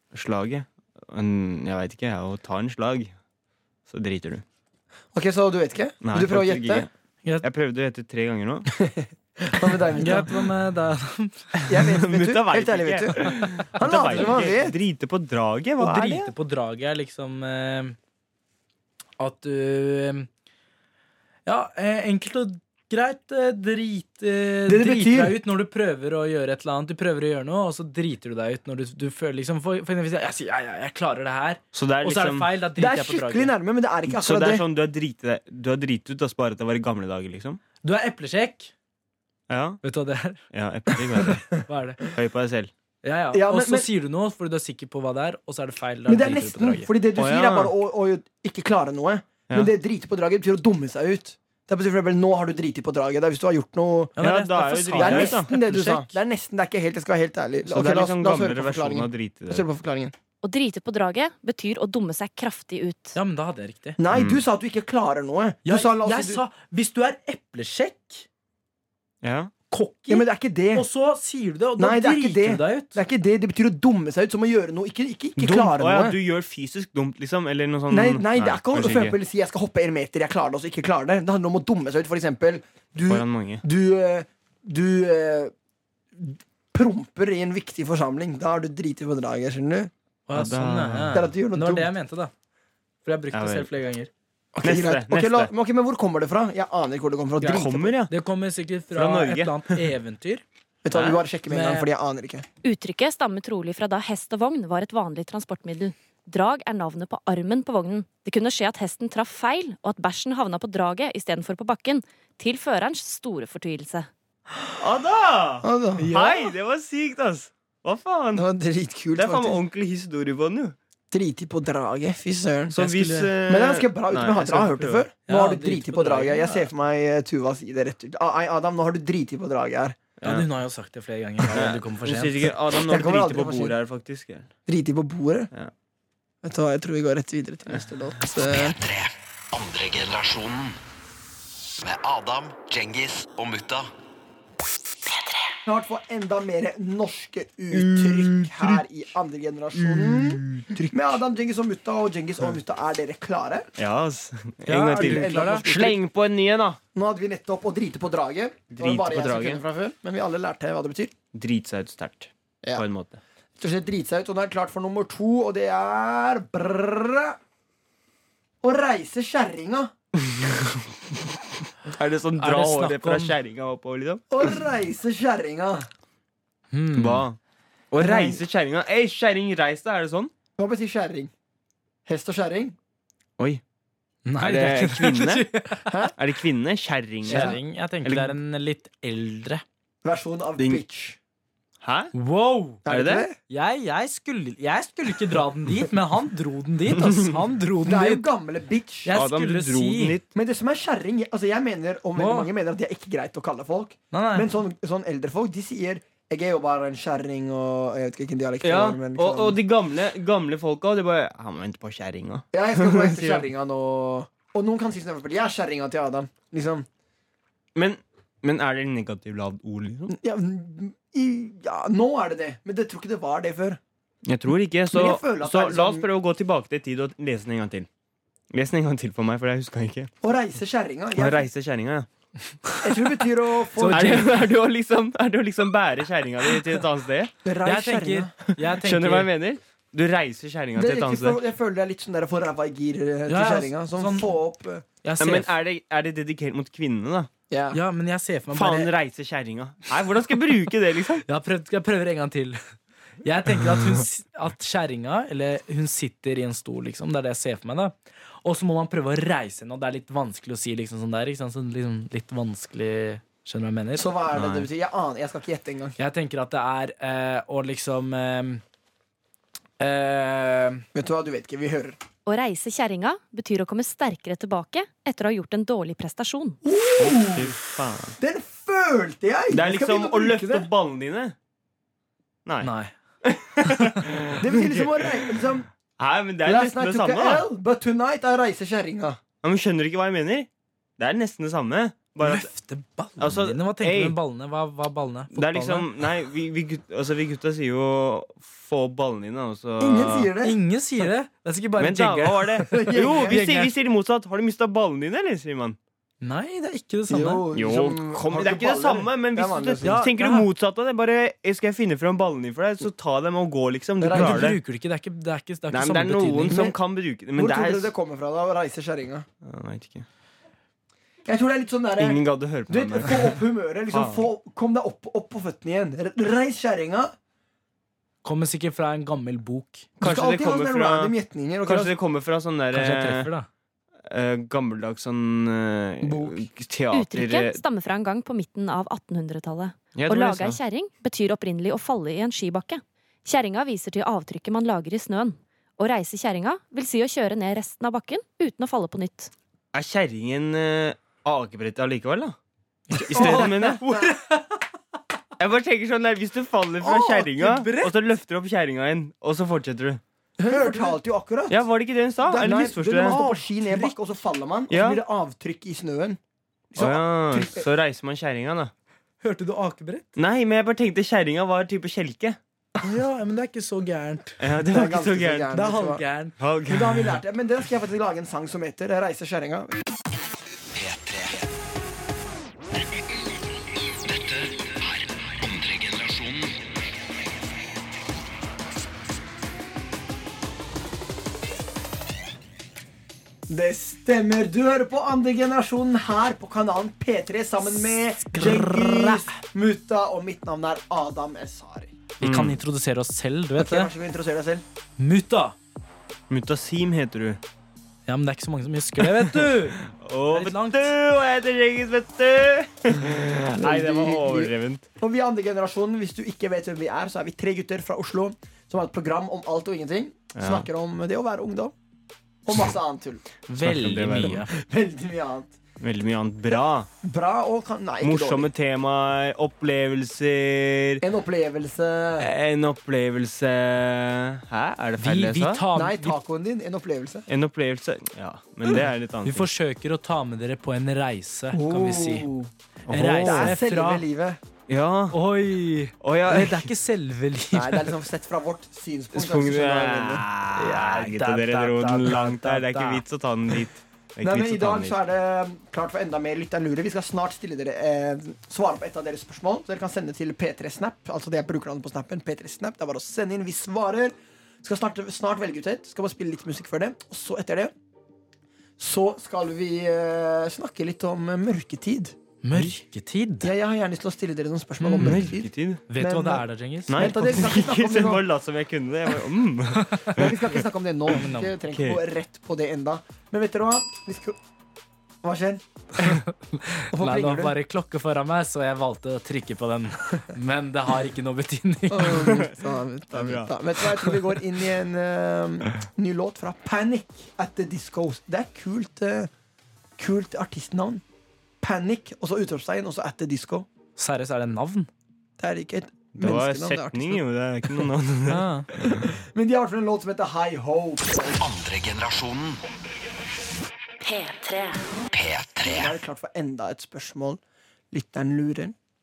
Slaget? En- Jeg veit ikke. jeg, Å ta en slag. så driter du. Ok, Så du vet ikke? Nei, Vil du prøve å faktisk gjette? ikke. Jeg prøvde å gjette tre ganger nå. Hva med deg, Mutta? Greit, hva med deg? Jeg vet, vet du. Mutta vet Helt ærlig, vet du. Han Dette later vet som han jeg ikke. vet. Drite på draget? Å Hva er det? drite på draget er liksom eh, at du eh, Ja, eh, enkelt og greit eh, drit, eh, Det det driter betyr. deg ut når du prøver å gjøre et eller annet. Du prøver å gjøre noe, og så driter du deg ut når du, du føler liksom For, for eksempel, hvis jeg, jeg sier ja, ja, jeg klarer det her, Så det er og så er det liksom feil. Da Det driter er jeg på skikkelig draget. nærme, men det er ikke Så akkurat det det. er sånn, du har driti deg- du har driti ut, da, bare at det var i gamle dager, liksom? Du er eplesjekk. Ja. Vet du hva det er? ja eplekrig, hva er det? Hva er det? Høy på deg selv. Ja, ja. Ja, og men- så men- sier du noe fordi du er sikker på hva det er, og så er det feil. Da Men det er driter du på nesten, draget. fordi det du Å, sier, ja. er bare å, å ikke klare noe. Ja. Men det drite på draget betyr å dumme seg ut. Det er for eksempel, nå har du driti på draget. Det er hvis du har gjort noe Ja, det er Ja, nesten- da er derfor jo sa Det er jeg dritdrøyt, da. det. nesten det du sa. Sjekk. Det er nesten, det er ikke helt, jeg skal være helt ærlig. Så det er Ok, la oss- liksom la oss høre gamlere på versjon forklaringen. Altså, av Mm. drite La deg oss ut. høre på forklaringen. Å drite på draget betyr å dumme seg kraftig ut. Ja, men da hadde jeg riktig. Nei, Mm. du sa at du ikke klarer noe. Du Jeg, sa, la oss, jeg si du, sa hvis du er eplesjekk, Ja. cocky ja, men det er ikke det. Og så sier du det, og da Nei, det er ikke driter det. du deg ut. Det er ikke det. Det betyr å dumme seg ut som å gjøre noe. Ikke, ikke, ikke Dumt. Å klare noe. ja, du gjør fysisk dumt, liksom? Eller noe sånn Nei, nei, det er ikke å for kanskje eksempel si jeg skal hoppe en meter, jeg klarer det, og så ikke klarer det. Det handler om å dumme seg ut. For eksempel, du, Foran mange. du, eh, du eh, promper i en viktig forsamling. Da har du driti på draget, skjønner du. Å, ja, sånn, ja, ja. Det er at du gjør noe det var det dumt. jeg mente, da. For jeg har brukt Ja, det vel. selv flere ganger. Ok, Neste, greit. Ok, la, neste. men ok, men hvor kommer det fra? Jeg aner ikke hvor det kommer fra. Greit. Drit. Kommer, ja. Det kommer sikkert fra, Fra Norge. et eller annet eventyr. Vet du hva, Vi bare sjekker med en Men- gang, fordi jeg aner ikke. Uttrykket stammer trolig fra da hest og vogn var et vanlig transportmiddel. Drag er navnet på armen på vognen. Det kunne skje at hesten traff feil, og at bæsjen havna på draget istedenfor på bakken. Til førerens store fortvilelse. Ada! Ah, da. Hei, det var sykt, ass! Hva faen? Det var dritkult, Det er faen meg faktisk. ordentlig historie på den, jo. Driti på draget. Fy søren. Så Jeg hvis skulle- eh, Men det er ganske bra ut nei, med jeg hatter. skal Har hørt det prøve. før. Nå har Ja, du driti på draget. Jeg ser for meg eh, Tuva si det rett ut. Ah, Nei, Adam, nå har du driti på draget her. Ja, Ja. Hun har jo sagt det flere ganger. da, Ja. Du kommer for Hun sier "Ah, sent. sikkert Adam, nå Jeg kommer driter aldri på for sent. bordet her, faktisk. Driti på bordet. Ja. Vet du hva, jeg tror vi går rett videre til neste låt. Eh, P3. Andre generasjonen. Med Adam, Djengis og Mutta. Snart få enda mer norske uttrykk her i andre generasjonen. Med Adam, Djengis og Mutta. Og Djengis og Mutta, er dere klare? Ja, ass. Ja, En er gang til. du klar, da? Sleng på en ny en, da. Nå hadde vi nettopp å drite på draget. Det var Drite bare på jeg som draget. kunne fra før, men vi alle lærte hva det betyr. Drit seg ut sterkt. Ja. På en måte. Rett og slett drite seg ut. Og nå er det klart for nummer to, og det er brrrr, Å reise kjerringa. Er det sånn Er det dra snakk håret fra om- kjerringa oppover, liksom? Å reise kjerringa. Hmm. Hva? Å reise kjerringa? Ei, kjerring, reis deg! Er det sånn? Hva betyr kjerring? Hest og kjerring? Oi. Nei, Er det det er ikke kvinne? Er det kvinne? Kjerring? Kjerring. Jeg tenker det Eller- er en litt eldre. Versjon av Ding. bitch. Hæ? Wow! Er det ikke det? Jeg, jeg, skulle, jeg skulle ikke dra den dit, men han dro den dit. Ass. Han dro Det den er jo dit. gamle bitch. Jeg Adam, du skulle dro si- den litt. Men det som er kjerring altså jeg mener, Og veldig Hva? mange mener at det er ikke greit å kalle folk. Nei, nei. Men sånn, sånn eldre folk de sier 'jeg er jo bare en kjerring' og Jeg vet ikke hvilken dialekt Ja, det er, men og, liksom- og de gamle, gamle folka, de bare Han må vente på kjerringa. Ja, jeg skal gå etter kjerringa nå. Og noen kan si sånn, for eksempel, 'jeg er kjerringa til Adam'. Liksom Men, men er det negativt lavt ord, liksom? ja, mm, i, ja, nå er det det, men jeg tror ikke det var det før. Jeg tror ikke. Så, Men jeg føler at det så er liksom- la oss prøve å gå tilbake til tid og lese den en gang til. Les den en gang til for meg, for jeg huska ikke. Å reise kjerringa. Å Jeg, reise kjerringa, ja. jeg tror det betyr å få Så Er det, er det, å, liksom, er det å liksom bære kjerringa di til et annet sted? Jeg Reis tenker, kjerringa. jeg tenker Skjønner du hva jeg mener? Du reiser kjerringa til Det er et riktig, annet sted. for- Jeg føler det er litt sånn der å få ræva i gir eh, til Ja, ja, kjerringa. Sånn, sånn- få opp eh, Jeg Ja, ser, men er det, er det dedikert mot kvinnene, da? ja. ja, men jeg ser for meg Faen, bare reise kjerringa. Nei, Hvordan skal jeg bruke det, liksom? Jeg, har prøvd, jeg prøver en gang til. Jeg tenker at, hun, s- at kjerringa Eller hun sitter i en stol, liksom. Det er det jeg ser for meg. da Og så må man prøve å reise henne, og det er litt vanskelig å si liksom sånn der. Ikke sant? Sånn, liksom, litt vanskelig Skjønner du hva jeg mener? Så hva er det Nei. det betyr? Jeg aner, jeg skal ikke gjette engang. Jeg tenker at det er eh, å liksom eh, eh, Vet du hva, du vet ikke. Vi hører. Å reise kjerringa betyr å komme sterkere tilbake etter å ha gjort en dårlig prestasjon. Fy faen. Den følte jeg! Det er Jeg skal liksom begynne å bruke løfte opp ballene dine. Nei. Nei. Det Det betyr liksom å reise liksom, Nei, men det er Last nesten night det took samme. a da L, but tonight I reiser kjerringa. ja, Men Skjønner du ikke hva jeg mener? Det er nesten det samme. Bare at Løfte ballene Altså, dine? Hva tenker ey. du med ballene? Hva hva er ballene? det er Fotballene? liksom Nei, vi, vi, gut, altså, vi gutta sier jo 'få opp ballene dine', og så Ingen sier det. Ingen sier det. Det er sikkert bare Men da, hva Jegge. var det? Jegge. Jo, vi sier, Jegge. vi sier det motsatt. Har du mista ballene dine, eller? sier man. Nei, det er ikke det samme. Jo, liksom, kom, har det er du ikke det baller? samme, men Det er vanlig å hvis si. du Ja, tenker ja. du motsatt av det, bare eh, skal jeg finne fram ballene dine for deg, så ta dem og gå, liksom. Du Det er- Men klarer du det. bruker det ikke. Det er ikke, det er ikke, det er ikke Nei, men det samme er noen betydning. som kan bruke det, men Hvor det tror er du det kommer fra? da, å reise kjerringa? Jeg vet ikke. Jeg tror det er litt sånn derre Ingen Ah. gadd å høre på Du vet, meg. Få opp humøret. liksom Faen. få, Kom deg opp, opp på føttene igjen. R- Reis kjerringa. Kommer sikkert fra en gammel bok. Du Kanskje skal det alltid ha kommer sånne fra random gjetninger. og Kanskje det kommer fra sånn der Kanskje jeg treffer, da. eh, gammeldags sånn eh, Bok. Teater Uttrykket stammer fra en gang på midten av 1800-tallet. Jeg Å tror jeg lage ei sa- kjerring betyr opprinnelig å falle i en skibakke. Kjerringa viser til avtrykket man lager i snøen. Å reise kjerringa vil si å kjøre ned resten av bakken uten å falle på nytt. Er kjerringen uh, akebrettet allikevel, da? I stedet, mener jeg. Jeg bare tenker sånn der, Hvis du faller fra kjerringa, Akebrett? og så løfter du opp kjerringa igjen, og så fortsetter du Hun fortalte jo akkurat. Ja, Var det ikke det hun sa? Det er- Eller nei, misforstod det er jeg? når Man står på ski ned bakke, og så faller man. Og Ja. så blir det avtrykk i snøen. Så, Så, ja. så reiser man kjerringa, da. Hørte du akebrett? Nei, men jeg bare tenkte kjerringa var type kjelke. Ja, men det er ikke så gærent. Ja, det Det er var ikke ganske så så gærent. gærent. Det er halvgærent. Men da har vi lært det. Men den skal jeg faktisk lage en sang som heter 'Reise kjerringa'. Dette er andre generasjonen. Det stemmer. Du hører på andre generasjonen her på kanalen P3 sammen med Jeggis, Mutta, og mitt navn er Adam Esari. Vi kan introdusere oss selv, du vet Okay, kanskje vi introduserer deg selv? det. Mutta! Mutasim heter du. Ja, men det er ikke så mange som husker det, vet du. Å, Det er litt vet langt. du, og jeg heter Jeggis, vet du. Nei, det var overdrevent. Og vi er andre generasjonen, hvis du ikke vet hvem vi er, så er vi tre gutter fra Oslo som har et program om alt og ingenting. Snakker om det å være ungdom. Og masse annet tull. Veldig Snakker om det, mye. Veldig mye annet. Veldig mye annet bra. Bra og kan Nei, ikke Morsomme temaer, opplevelser dårlig. En opplevelse. Eh, En opplevelse Hæ, er det feil Vi, jeg vi, sa? tar, Nei, vi, tacoen din. En opplevelse. En opplevelse Ja, men det er litt vi annet. forsøker å ta med dere på en reise, kan vi si. Oh, En Det er reise fra selve livet. Ja. Oi! Å ja. Nei, Det er ikke selve Nei, livet. det er liksom sett fra vårt synspunkt. da, hvis du Punktet skjønner hva jeg mener. Ja, da, Gutta, dere da, dro da, den da, langt da, der. Det er da. ikke vits å ta den dit. Det er Nei, ikke men vits I å ta dag den så dit. er det um, klart for enda mer lytteren lurer. Vi skal snart stille dere eh, svare på et av deres spørsmål. Så dere kan sende til P3snap. Altså det er brukernavnet på snappen. P3snap, Det er bare å sende inn. Vi svarer. Skal snart, snart velge ut et. Skal bare spille litt musikk før det. Og så etter det så skal vi eh, snakke litt om eh, mørketid. Mørketid. Ja, jeg har gjerne lyst til å stille dere noen spørsmål om Mm. mørketid. Mørketid? Vet du hva Men, det er da, Djengis? Nei, Vent, da, det skal vi snakke om ikke nå. se bare lat som jeg kunne det. Jeg bare, mm. Men vi skal ikke snakke om det nå. Men, Vi trenger ok. ikke gå rett på det enda Men vet dere hva? Vi skal... Hva skjer? Hvorfor Nei, det var ringer du? bare klokke foran meg, så jeg valgte å trykke på den. Men det har ikke noe betydning. Åh, mutta, mutta, Det er bra. mutta. Vet du hva, jeg tror vi går inn i en eh, ny låt fra Panic at the Discos. Det er kult, eh, kult artistnavn. Panic, og så utropstegn, og så at the disco. Seriøst, er det navn? Det er ikke et Det var menneskenavn. Det er setning, artistnavn. jo. Det er ikke noe annet. Men de har i hvert fall en låt som heter High Hope. Andre generasjonen. P3. P3. Da er det klart for enda et spørmål. Lytteren lurer,